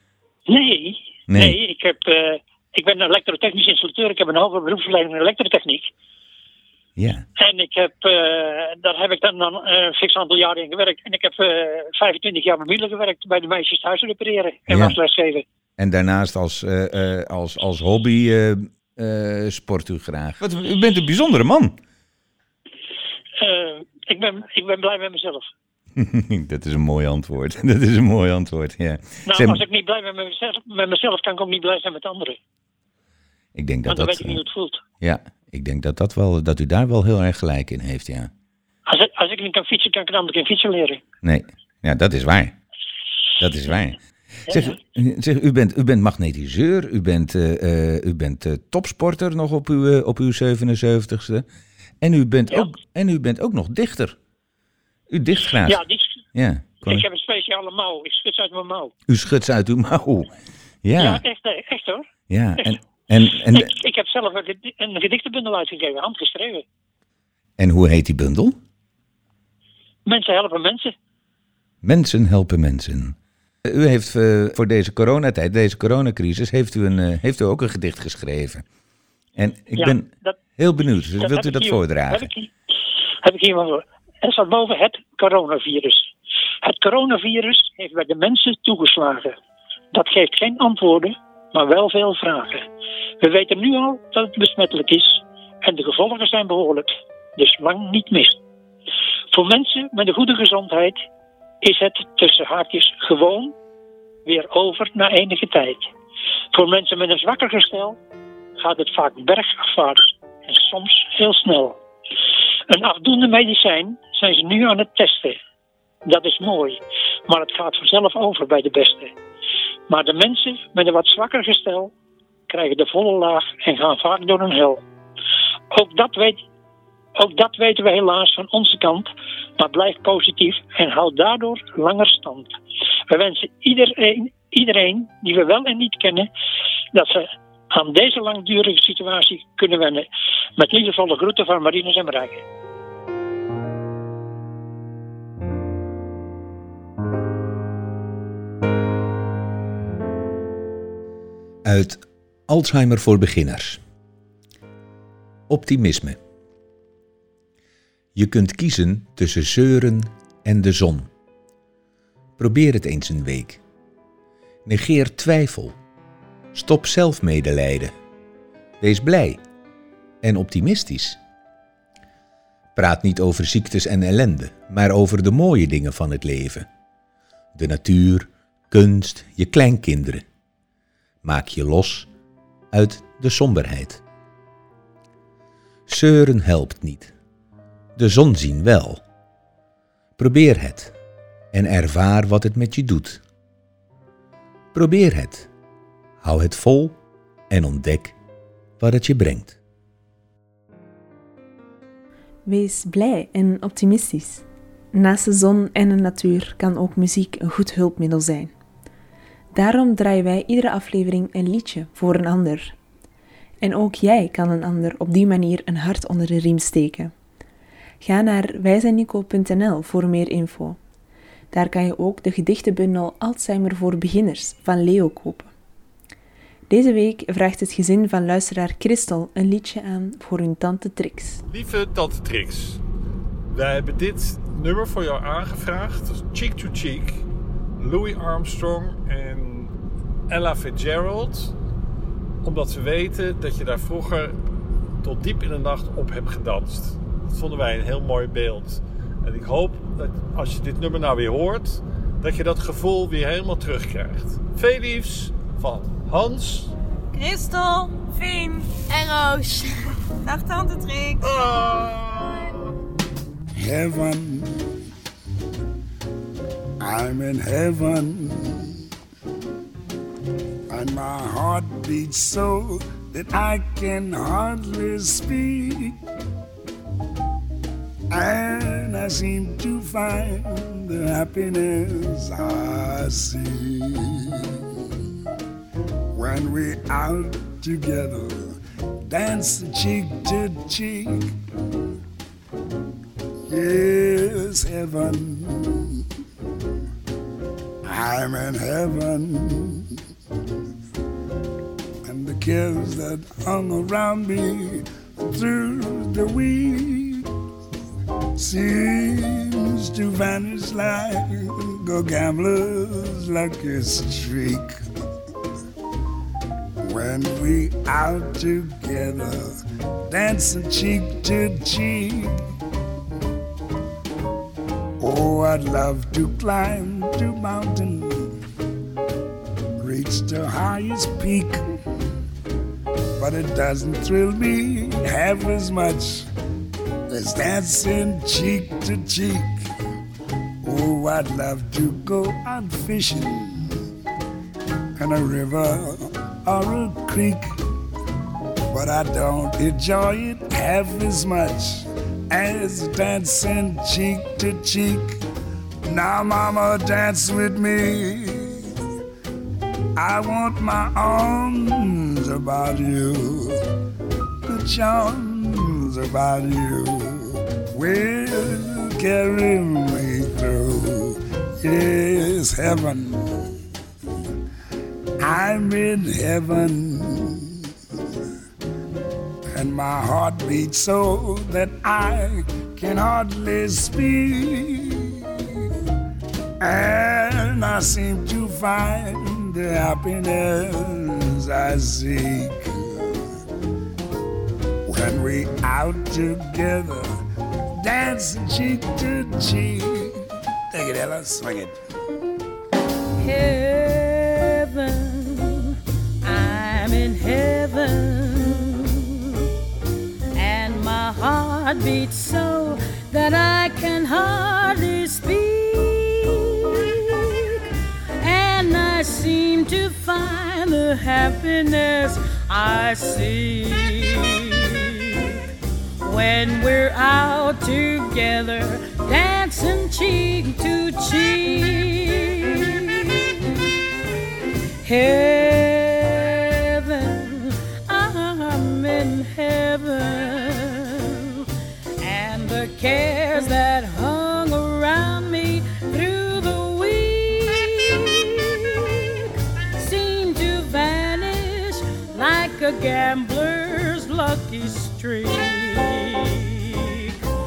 Nee, Nee. nee. ik, heb, eh, ik ben een elektrotechnisch installateur. Ik heb een hoge beroepsverlening in elektrotechniek. Ja. En ik heb, eh, daar heb ik dan, dan eh, een fix aantal jaren in gewerkt. En ik heb eh 25 jaar met gewerkt bij de meisjes thuis repareren en Ja. was lesgeven. En daarnaast als, eh, eh, als, als hobby eh, eh, sport u graag. Wat, u bent een bijzondere man. Eh, ik, ben, ik ben blij met mezelf. dat is een mooi antwoord. Dat is een mooi antwoord, ja. Nou, als ik niet blij ben met mezelf, met mezelf, kan ik ook niet blij zijn met anderen. ik denk dat Want dan dat, weet ik niet hoe het voelt. ja, ik denk dat, dat, wel, dat u daar wel heel erg gelijk in heeft, ja. Als ik, als ik niet kan fietsen, kan ik een ander keer fietsen leren. Nee, ja, dat is waar. Dat is waar. Zeg, zeg u, bent, u bent magnetiseur, u bent, eh, eh, u bent eh, topsporter nog op uw, op uw 77ste. En u bent, Ja. ook, en u bent ook nog dichter. U dicht graag? Ja, die, Ja, ik ik- heb een speciale mouw. Ik schud ze uit mijn mouw. U schudt ze uit uw mouw. Ja, Ja, echt, echt hoor. ja. En, en, en, ik, ik heb zelf een, een gedichtenbundel uitgegeven, handgeschreven. en hoe heet die bundel? Mensen helpen mensen. Mensen helpen mensen. U heeft eh, voor deze coronatijd, deze coronacrisis, heeft u, een, eh, heeft u ook een gedicht geschreven. En ik Ja, ben dat- heel benieuwd. Dus wilt u dat hier- voordragen? Heb ik, hier, heb ik hier maar voor. Er staat boven het coronavirus. Het coronavirus heeft bij de mensen toegeslagen. Dat geeft geen antwoorden, maar wel veel vragen. We weten nu al dat het besmettelijk is en de gevolgen zijn behoorlijk, dus lang niet mis. Voor mensen met een goede gezondheid is het tussen haakjes gewoon weer over na enige tijd. Voor mensen met een zwakker gestel gaat het vaak bergafwaarts en soms heel snel. Een afdoende medicijn zijn ze nu aan het testen. Dat is mooi, maar het gaat vanzelf over bij de beste. Maar de mensen met een wat zwakker gestel krijgen de volle laag en gaan vaak door een hel. Ook dat, ook dat weten we helaas van onze kant, maar blijf positief en houd daardoor langer stand. We wensen iedereen, iedereen die we wel en niet kennen, dat ze aan deze langdurige situatie kunnen wennen. Met liefdevolle groeten van Marines en Marijke. Uit Alzheimer voor beginners. Optimisme. Je kunt kiezen tussen zeuren en de zon. Probeer het eens een week. Negeer twijfel. Stop zelfmedelijden. Wees blij en optimistisch. Praat niet over ziektes en ellende, maar over de mooie dingen van het leven. De natuur, kunst, je kleinkinderen. Maak je los uit de somberheid. Zeuren helpt niet. De zon zien wel. Probeer het en ervaar wat het met je doet. Probeer het. Hou het vol en ontdek wat het je brengt. Wees blij en optimistisch. Naast de zon en de natuur kan ook muziek een goed hulpmiddel zijn. Daarom draaien wij iedere aflevering een liedje voor een ander. En ook jij kan een ander op die manier een hart onder de riem steken. Ga naar wijzennico.nl voor meer info. Daar kan je ook de gedichtenbundel Alzheimer voor beginners van Leo kopen. Deze week vraagt het gezin van luisteraar Christel een liedje aan voor hun tante Trix. Lieve Tante Trix, wij hebben dit nummer voor jou aangevraagd. Cheek to Cheek, Louis Armstrong en Ella Fitzgerald. Omdat we weten dat je daar vroeger tot diep in de nacht op hebt gedanst. Dat vonden wij een heel mooi beeld. En ik hoop dat als je dit nummer nou weer hoort, dat je dat gevoel weer helemaal terugkrijgt. Veel liefs van Hans. Christel, Vien en Roos. Dag Tante Trix. heaven. I'm in heaven. And my heart beats so that I can hardly speak. And I seem to find the happiness I see. When we're out together, dance cheek to cheek. Yes, heaven. I'm in heaven. That hung around me through the week seems to vanish like a gambler's lucky streak. When we out together, dancing cheek to cheek. Oh, I'd love to climb to mountain, reach the highest peak. But it doesn't thrill me half as much as dancing cheek to cheek. Oh, I'd love to go out fishing in a river or a creek. But I don't enjoy it half as much as dancing cheek to cheek. Now, mama, dance with me. I want my about you, the charms about you will carry me through. Yes, heaven. I'm in heaven and my heart beats so that I can hardly speak. And I seem to find the happiness I seek when we out together, dancing cheek to cheek. Take it, Ella, swing it. heaven. I'm in heaven. And my heart beats so that I can hardly I seem to find the happiness I seek when we're out together, dancing cheek to cheek. Heaven, I'm in heaven, and the cares that